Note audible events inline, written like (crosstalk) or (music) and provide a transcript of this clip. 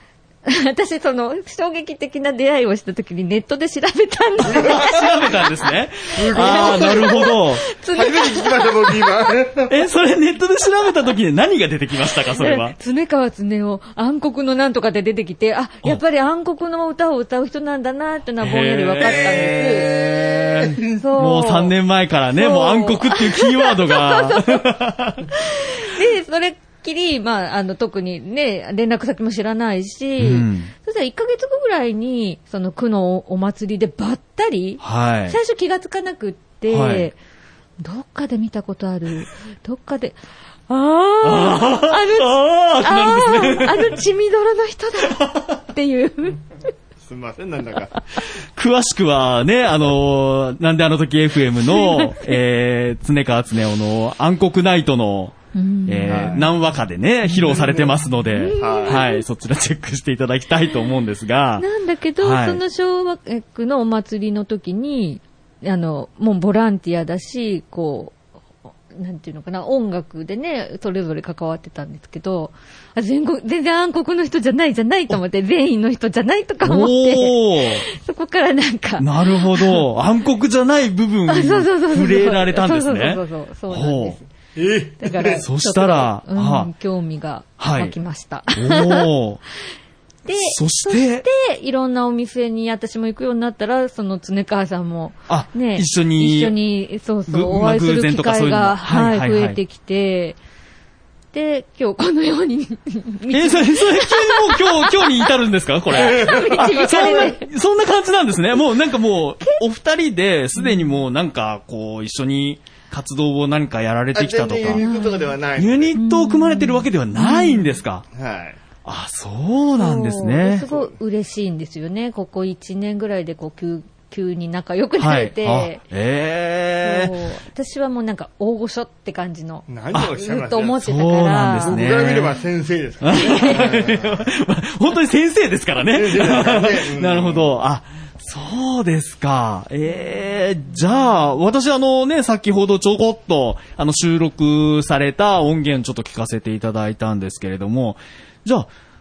私その衝撃的な出会いをした時にネットで調べたんです (laughs) よ。調べたんですね。ああ、なるほど。初めて聞きました、僕今。 (laughs) え、それネットで調べた時に何が出てきましたか、それは。常川常を暗黒のなんとかで出てきて、あ、やっぱり暗黒の歌を歌う人なんだなっていうのはぼんやり分かったんです。へーそうもう3年前からね、そうもう暗黒っていうキーワード (laughs) が。で、それっきり、まあ、あの、特にね、連絡先も知らないし、うんそしたら1ヶ月後ぐらいに、その区のお祭りでばったり、はい。最初気がつかなくって、はいどっかで見たことあ (laughs) る、どっかで、あああの、ああ、ああ、あの血みどろの人だっていう。すみません、なんだか。詳しくはね、あのーなんであの時 FM の、えー、常川常雄の暗黒ナイトの、えー、何話かでね、披露されてますので、はいはい、そちらチェックしていただきたいと思うんですが、なんだけど、はいその小学区のお祭りの時に、あの、もうボランティアだし、こう、なんていうのかな、音楽でね、それぞれ関わってたんですけど、あ全国、全然暗黒の人じゃないじゃないと思って、全員の人じゃないとか思って、おー (laughs) そこからなんか、なるほど。暗黒じゃない部分あにそうそうそうそう触れられたんですね。そうそうそうそうそうなんほでうす。えだから、そしたらちょっとうんはあ興味が湧きました。おーで、そして、で、いろんなお店に私も行くようになったら、その常川さんも、あ、ね、一緒に、一緒に、そうそう、ぐお会いする偶然機とか会が、そういうのははいい、はいはい増えてきて、で、今日このようにえーそれ、それ、急にもう今日、今日に至るんですかこ (laughs) れ。あ導そかれて、んな、そんな感じなんですね。もうなんかもう、お二人で、すでにもうなんか、こう、一緒に活動を何かやられあてきたとか、全然ユニークとかではない。ユニットを組まれてるわけではないんですか。はい。あ、そうなんですそうねす。ごい嬉しいんですよね。ここ1年ぐらいで、こう、急、急に仲良くなれて、あえそうえ私はもうなんか大御所って感じの、何をおっしずゃいまっすと思ってたかそうなんでら、すね僕から見れば先生ですからね。まあ (laughs) 本当に先生ですからね先生だ (laughs) からねう。んなるほど。あ、そうですか。ええじゃあ、私あのね、先ほどちょこっと、あの、収録された音源ちょっと聞かせていただいたんですけれども、じゃあ、